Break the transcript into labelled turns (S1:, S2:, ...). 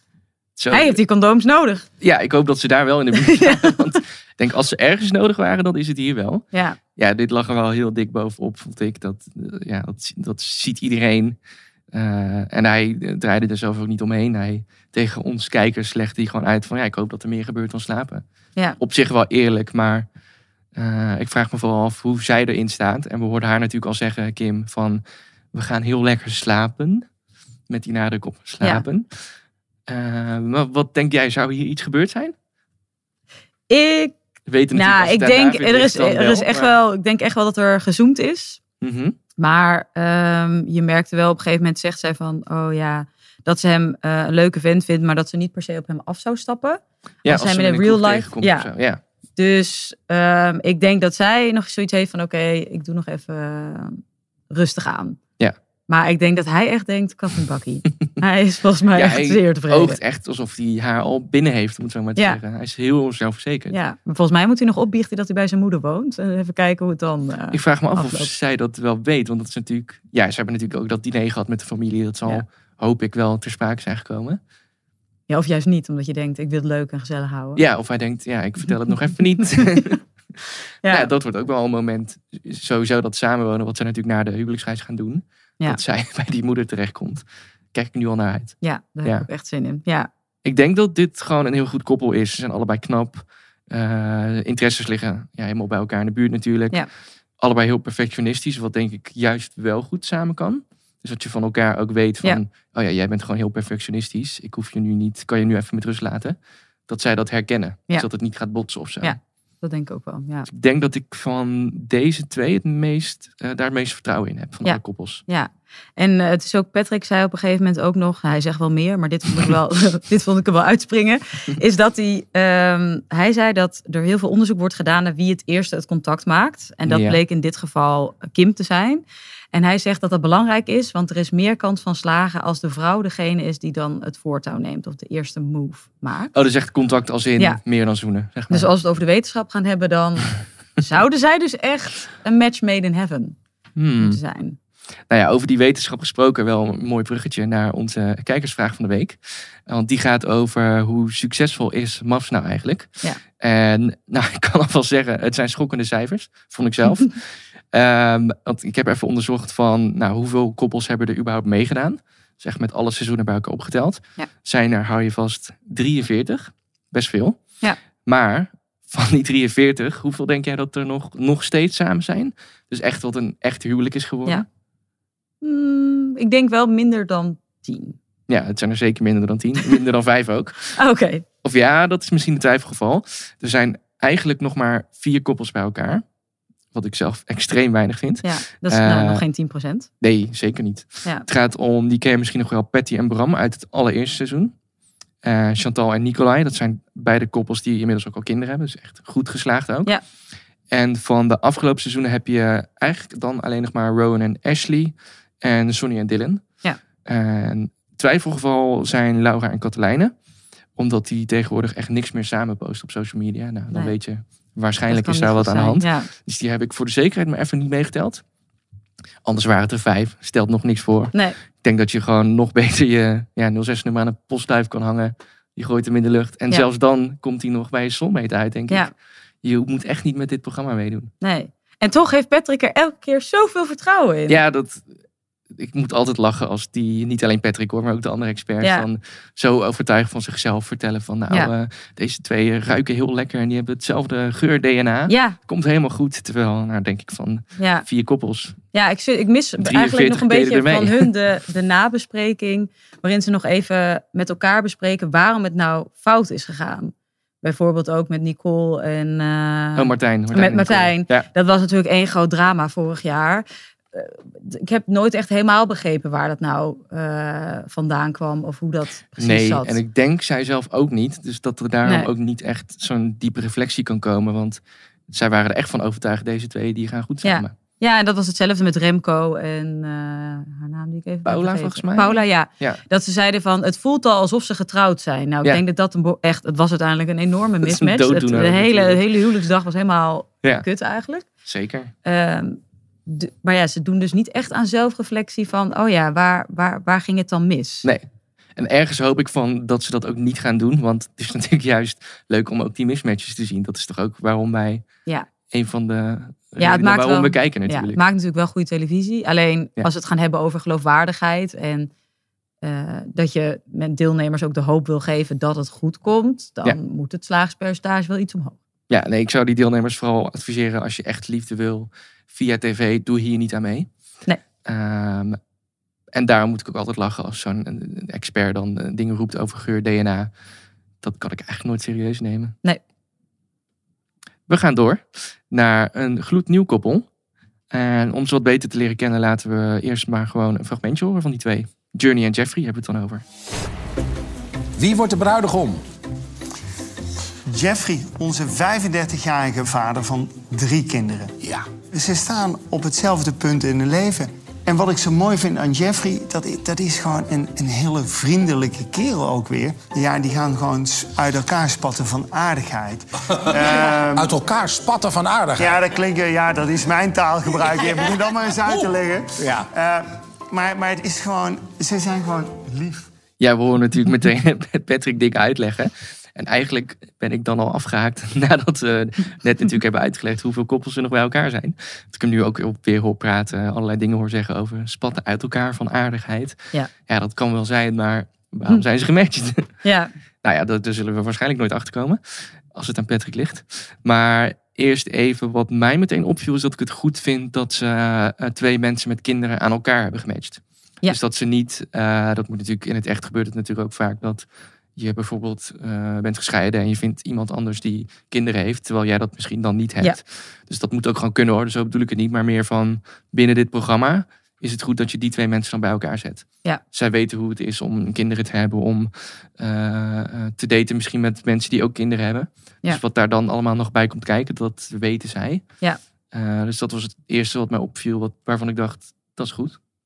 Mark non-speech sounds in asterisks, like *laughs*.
S1: Zo.
S2: Hij heeft die condooms nodig.
S1: Ja, ik hoop dat ze daar wel in de buurt waren. Want ik denk, als ze ergens nodig waren, dan is het hier wel.
S2: Ja.
S1: Ja, dit lag er wel heel dik bovenop, vond ik. Dat, eh, ja, dat, dat ziet iedereen. Eh, en hij eh, draaide er zelf ook niet omheen. Hij, tegen ons kijkers legde hij gewoon uit van... ja, ik hoop dat er meer gebeurt dan slapen.
S2: Ja.
S1: Op zich wel eerlijk, maar eh, ik vraag me vooral af hoe zij erin staat. En we hoorden haar natuurlijk al zeggen, Kim, van... we gaan heel lekker slapen. Met die nadruk op slapen. Eh, maar wat denk jij, zou hier iets gebeurd zijn?
S2: Ik,
S1: We weten natuurlijk
S2: nou,
S1: als
S2: ik
S1: het aan
S2: denk,
S1: David
S2: er is,
S1: dan
S2: er is echt
S1: maar-
S2: wel, ik denk echt wel dat er gezoomd is.
S1: Mhm.
S2: Maar ehm, je merkte wel op een gegeven moment zegt zij van, oh ja, dat ze hem eh, een leuke vent vindt, maar dat ze niet per se op hem af zou stappen.
S1: Ja,
S2: als hij
S1: ze
S2: met
S1: hem
S2: een
S1: in
S2: real
S1: kroeg
S2: life-
S1: tegenkomt
S2: ja.
S1: of zo, ja.
S2: Dus ehm, ik denk dat zij nog zoiets heeft van, oké, ik doe nog even eh, rustig aan.
S1: Ja.
S2: Maar ik denk dat hij echt denkt, kat en bakkie. *laughs* hij is volgens
S1: *laughs*
S2: mij
S1: Ja,
S2: echt
S1: hij
S2: zeer tevreden.
S1: Oogt echt alsof hij haar al binnen heeft, om het zo maar te
S2: Ja.
S1: zeggen. Hij is heel zelfverzekerd.
S2: Ja, maar volgens mij moet hij nog opbiechten dat hij bij zijn moeder woont. En even kijken hoe het dan... eh,
S1: Ik vraag me af of
S2: Afloop.
S1: zij dat wel weet. Want dat is natuurlijk. Ja, ze hebben natuurlijk ook dat diner gehad met de familie. Dat zal,
S2: Ja.
S1: hoop ik, wel ter sprake zijn gekomen.
S2: ja, of juist niet, omdat je denkt, ik wil het leuk en gezellig houden.
S1: Ja, of hij denkt, ja, ik vertel het nog even niet.
S2: *laughs* Ja.
S1: Ja, nou, dat wordt ook wel een moment. Sowieso dat samenwonen, wat ze natuurlijk na de huwelijksreis gaan doen.
S2: Ja.
S1: Dat zij *laughs* bij die moeder terechtkomt. Kijk ik nu al naar uit.
S2: Ja, daar
S1: Ja.
S2: heb ik ook echt zin in. Ja,
S1: Ik denk dat dit gewoon een heel goed koppel is. Ze zijn allebei knap. Eh, interesses liggen ja, helemaal bij elkaar in de buurt natuurlijk.
S2: Ja.
S1: Allebei heel perfectionistisch, wat denk ik juist wel goed samen kan. Dus dat je van elkaar ook weet van,
S2: Ja.
S1: oh ja, jij bent gewoon heel perfectionistisch. Ik hoef je nu niet, kan je nu even met rust laten. Dat zij dat herkennen. Dus
S2: Ja.
S1: dat het niet gaat botsen of zo.
S2: Ja. dat denk ik ook wel. Ja.
S1: Dus ik denk dat ik van deze twee het meest, eh, daar het meest vertrouwen in heb. Van
S2: Ja.
S1: alle koppels.
S2: Ja, en eh, het is ook, Patrick zei op een gegeven moment ook nog, hij zegt wel meer, maar dit vond ik,
S1: *laughs*
S2: wel, *laughs* dit vond ik hem wel uitspringen, is dat hij, ehm, hij zei dat er heel veel onderzoek wordt gedaan naar wie het eerste het contact maakt. En dat
S1: Ja.
S2: bleek in dit geval eh, Kim te zijn. En hij zegt dat dat belangrijk is, want er is meer kans van slagen als de vrouw degene is die dan het voortouw neemt of de eerste move maakt.
S1: Oh, dus echt contact als in
S2: Ja.
S1: meer dan zoenen. Zeg maar.
S2: Dus als we het over de wetenschap gaan hebben,
S1: *laughs*
S2: dan zouden zij dus echt een match made in heaven
S1: Hmm.
S2: moeten zijn.
S1: Nou ja, over die wetenschap gesproken, wel een mooi bruggetje naar onze kijkersvraag van de week. Want die gaat over hoe succesvol is MAFS nou eigenlijk.
S2: Ja.
S1: En nou, *laughs* ik kan alvast zeggen, het zijn schokkende cijfers, vond ik
S2: *laughs*
S1: zelf. Ehm, want ik heb even onderzocht van, nou, hoeveel koppels hebben er überhaupt meegedaan? Zeg met alle seizoenen bij elkaar opgeteld.
S2: Ja.
S1: Zijn er, hou je vast, 43. Best veel.
S2: Ja.
S1: Maar van die 43, hoeveel denk jij dat er nog, nog steeds samen zijn? Dus echt wat een echt huwelijk is geworden.
S2: Ja. Hmm, ik denk wel minder dan tien. Ah,
S1: Ja, het zijn er zeker minder dan tien. Minder dan vijf ook.
S2: Oké,
S1: Of ja, dat is misschien een twijfelgeval. Er zijn eigenlijk nog maar vier koppels bij elkaar. Wat ik zelf extreem weinig vind.
S2: ja, dat is nou
S1: Eh,
S2: nog geen 10%.
S1: Nee, zeker niet.
S2: Ja.
S1: Het gaat om, die ken je misschien nog wel, Patty en Bram uit het allereerste seizoen. Eh, Chantal en Nicolai, dat zijn beide koppels die inmiddels ook al kinderen hebben. Dus echt goed geslaagd ook.
S2: Ja.
S1: En van de afgelopen seizoenen heb je eigenlijk dan alleen nog maar Rowan en Ashley en Sonny en Dylan.
S2: Ja.
S1: En twijfelgeval zijn Laura en Katelijne, omdat die tegenwoordig echt niks meer samen posten op social media. Nou, dan
S2: Nee.
S1: weet je,
S2: Dat
S1: waarschijnlijk
S2: kan
S1: is daar
S2: niet
S1: wat
S2: goed
S1: aan de hand.
S2: zijn. Ja,
S1: Dus die heb ik voor de zekerheid maar even niet meegeteld. Anders waren het er vijf. Stelt nog niks voor.
S2: nee,
S1: Ik denk dat je gewoon nog *laughs* beter je ja, 06-nummer aan een postduif kan hangen. Je gooit hem in de lucht. En
S2: Ja.
S1: zelfs dan komt hij nog bij je soulmate uit, denk
S2: Ja.
S1: ik. Je moet echt niet met dit programma meedoen.
S2: nee. En toch heeft Patrick er elke keer zoveel vertrouwen in.
S1: Ja, dat... Ik moet altijd lachen als die, niet alleen Patrick hoor, maar ook de andere experts,
S2: Ja.
S1: dan zo overtuigd van zichzelf vertellen van nou,
S2: Ja.
S1: eh, deze twee ruiken heel lekker en die hebben hetzelfde geur-DNA.
S2: ja,
S1: Komt helemaal goed. Terwijl, nou denk ik van
S2: ja.
S1: vier koppels,
S2: ja ik, zit- ik mis
S1: 43
S2: eigenlijk nog een
S1: deden
S2: beetje van
S1: ermee. *laughs*
S2: hun de, de nabespreking. Waarin ze nog even met elkaar bespreken waarom het nou fout is gegaan. Bijvoorbeeld ook met Nicole en... eh,
S1: Oh, Martijn.
S2: Met
S1: en Nicole.
S2: Martijn.
S1: Ja.
S2: Dat was natuurlijk één groot drama vorig jaar. eh, ik heb nooit echt helemaal begrepen waar dat nou eh, vandaan kwam of hoe dat precies
S1: nee,
S2: zat.
S1: en ik denk zij zelf ook niet. Dus dat er daarom
S2: Nee.
S1: ook niet echt zo'n diepe reflectie kan komen. Want zij waren er echt van overtuigd, deze twee, die gaan goed
S2: Ja.
S1: samen.
S2: Ja, en dat was hetzelfde met Remco en eh, haar naam die ik even ben
S1: Paula,
S2: vergeten.
S1: volgens mij.
S2: Paula, ja.
S1: Ja.
S2: Dat ze zeiden van, het voelt al alsof ze getrouwd zijn. Nou, ik
S1: Ja.
S2: denk dat dat een bo- echt, het was uiteindelijk een enorme
S1: Dat is een
S2: mismatch. Het- de
S1: dooddoener
S2: hele,
S1: natuurlijk.
S2: hele huwelijksdag was helemaal
S1: Ja.
S2: kut eigenlijk.
S1: Zeker.
S2: Ehm, de- maar ja, ze doen dus niet echt aan zelfreflectie van, oh ja, waar, waar, waar ging het dan mis?
S1: Nee. En ergens hoop ik van dat ze dat ook niet gaan doen. Want het is *laughs* natuurlijk juist leuk om ook die mismatches te zien. Dat is toch ook waarom wij
S2: Ja.
S1: een van de redenen
S2: maakt
S1: waarom
S2: wel-
S1: we kijken
S2: Ja,
S1: natuurlijk.
S2: het maakt natuurlijk wel goede televisie. Alleen
S1: Ja.
S2: als we het gaan hebben over geloofwaardigheid en eh, dat je met deelnemers ook de hoop wil geven dat het goed komt, dan
S1: Ja.
S2: moet het slagingspercentage wel iets omhoog.
S1: Ja, nee, ik zou die deelnemers vooral adviseren als je echt liefde wil via tv, doe hier niet aan mee.
S2: Nee.
S1: Ehm, en daarom moet ik ook altijd lachen als zo'n eh, expert dan eh, dingen roept over geur, DNA. Dat kan ik eigenlijk nooit serieus nemen.
S2: Nee.
S1: We gaan door naar een gloednieuw koppel. En om ze wat beter te leren kennen, laten we eerst maar gewoon een fragmentje horen van die twee. Journey en Jeffrey hebben we het dan over.
S3: Wie wordt de bruidegom?
S4: Jeffrey, onze 35-jarige vader van drie kinderen.
S3: Ja.
S4: Ze staan op hetzelfde punt in hun leven. En wat ik zo mooi vind aan Jeffrey, dat i- dat is gewoon een, een hele vriendelijke kerel ook weer. Ja, die gaan gewoon s- uit elkaar spatten van
S3: *laughs*
S4: aardigheid. Ehm,
S3: Uit elkaar spatten van aardigheid.
S4: Ja, dat klinkt, eh, ja, dat is mijn taalgebruik. Ik begin dat maar eens uit te leggen.
S3: Ja.
S4: Eh, maar, maar het is gewoon, ze zijn gewoon lief.
S1: Ja, we horen natuurlijk meteen *laughs* Patrick Dick uitleggen. En eigenlijk ben ik dan al afgehaakt *laughs* nadat we net natuurlijk hebben uitgelegd hoeveel koppels er nog bij elkaar zijn. Dat ik hem nu ook weer hoor praten, allerlei dingen hoor zeggen over spatten uit elkaar van aardigheid.
S2: Ja.
S1: Ja, dat kan wel zijn, maar waarom zijn ze gematcht?
S2: Ja,
S1: nou ja, dat- daar zullen we waarschijnlijk nooit achter komen als het aan Patrick ligt. Maar eerst even wat mij meteen opviel is dat ik het goed vind dat ze eh, twee mensen met kinderen aan elkaar hebben gematcht.
S2: Ja.
S1: Dus dat ze niet, eh, dat moet natuurlijk in het echt gebeurt het natuurlijk ook vaak dat je bijvoorbeeld eh, bent gescheiden en je vindt iemand anders die kinderen heeft, terwijl jij dat misschien dan niet hebt. Dus dat moet ook gewoon kunnen hoor. Zo bedoel ik het niet, maar meer van binnen dit programma is het goed dat je die twee mensen dan bij elkaar zet.
S2: Ja.
S1: Zij weten hoe het is om kinderen te hebben, om eh, eh, te daten misschien met mensen die ook kinderen hebben.
S2: Ja.
S1: Dus wat daar dan allemaal nog bij komt kijken, dat weten zij.
S2: Ja.
S1: Eh, dus dat was het eerste wat mij opviel, wat, waarvan ik dacht, dat is goed.